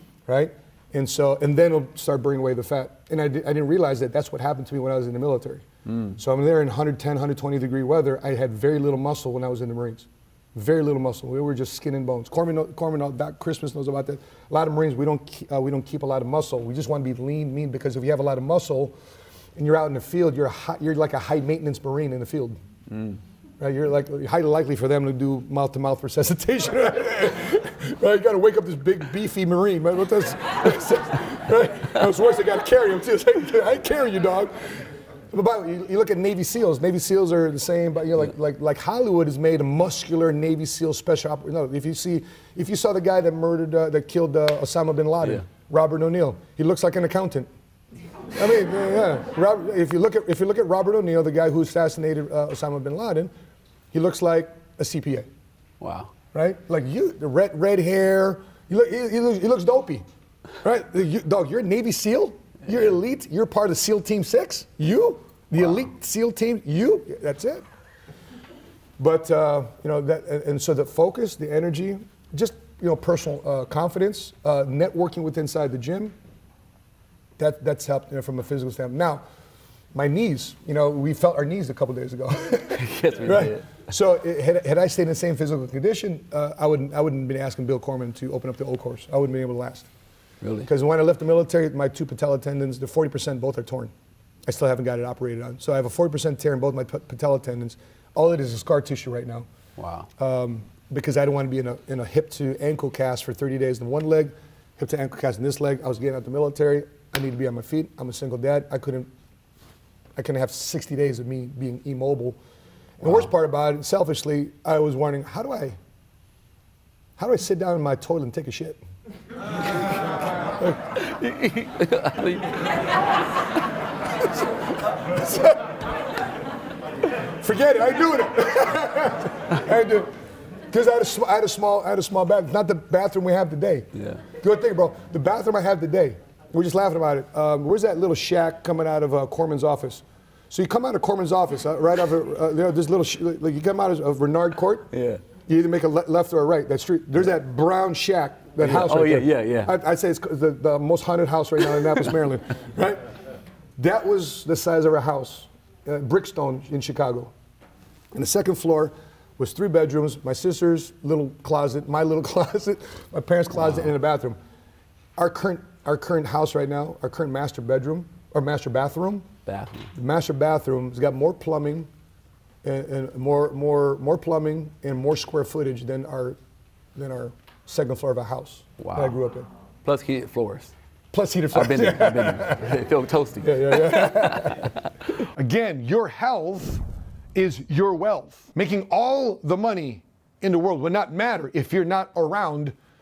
Right. And so, and then it'll start burning away the fat. And I, di- I didn't realize that that's what happened to me when I was in the military. So I'm there in 110, 120 degree weather. I had very little muscle when I was in the Marines. Very little muscle. We were just skin and bones. Corman, Corman know- Doc Christmas knows about that. A lot of Marines, we don't, uh, we don't keep a lot of muscle. We just want to be lean, mean, because if you have a lot of muscle and you're out in the field, you're, a high, you're like a high maintenance Marine in the field. Right? You're like highly likely for them to do mouth-to-mouth resuscitation. right? You got to wake up this big beefy marine. Right? What does? Right? It's worse. They got to carry him too. It's like, I carry you, dog. But by the you, you look at Navy SEALs. Navy SEAls are the same, but you know, like like like Hollywood has made a muscular Navy SEAL special. Oper- no, if you see, if you saw the guy that murdered, uh, that killed uh, Osama bin Laden, Yeah. Robert O'Neill, he looks like an accountant. I mean, yeah. Rob, if you look at if you look at Robert O'Neill, the guy who assassinated uh, Osama bin Laden, he looks like a CPA, Wow. right? Like you, the red red hair. You look, he, he looks, he looks dopey, right? You, dog, you're a Navy SEAL. You're elite. You're part of SEAL Team Six. You, the elite SEAL team. You. That's it. But uh, you know that, and, and so the focus, the energy, just you know, personal uh, confidence, uh, networking with inside the gym. That that's helped you know, from a physical standpoint. Now, my knees. You know, we felt our knees a couple days ago. Yes, we right. did. So it, had, had I stayed in the same physical condition, uh, I wouldn't I wouldn't have been asking Bill Corman to open up the O course. I wouldn't have been able to last. Really? Because when I left the military, my two patella tendons, the 40% both are torn. I still haven't got it operated on. So I have a 40% tear in both my p- patella tendons. All it is is scar tissue right now. Wow. Um, because I don't want to be in a, in a hip to ankle cast for 30 days in one leg, hip to ankle cast in this leg. I was getting out the military. I need to be on my feet. I'm a single dad. I couldn't, I couldn't have 60 days of me being immobile. And the worst part about it, selfishly, I was wondering, how do I, how do I sit down in my toilet and take a shit? Forget it. I ain't doing it. I ain't doing it. Because I, had a sm- I had a small, I had a small bathroom. Not the bathroom we have today. Yeah. Good thing, bro. The bathroom I have today. We're just laughing about it. Um, where's that little shack coming out of uh, Corman's office? So you come out of Corman's office, uh, right off of, uh, there, this little, sh- like you come out of, of Renard Court. Yeah. You either make a le- left or a right. That street. There's that brown shack, that Yeah. house. Oh, right yeah, there. yeah, yeah. I, I'd say it's the, the most haunted house right now in Annapolis, Maryland. Right. That was the size of a house, uh, Brickstone in Chicago. And the second floor was three bedrooms, my sister's little closet, my little closet, my parents' closet, and a bathroom. Our current, our current house right now, our current master bedroom, or master bathroom, Bathroom. the master bathroom has got more plumbing and, and more, more, more plumbing and more square footage than our, than our second floor of a house Wow. that I grew up in. Plus heated floors. Plus heated I've floors. been there. I've been there. They feel toasty. Again, your health is your wealth. Making all the money in the world would not matter if you're not around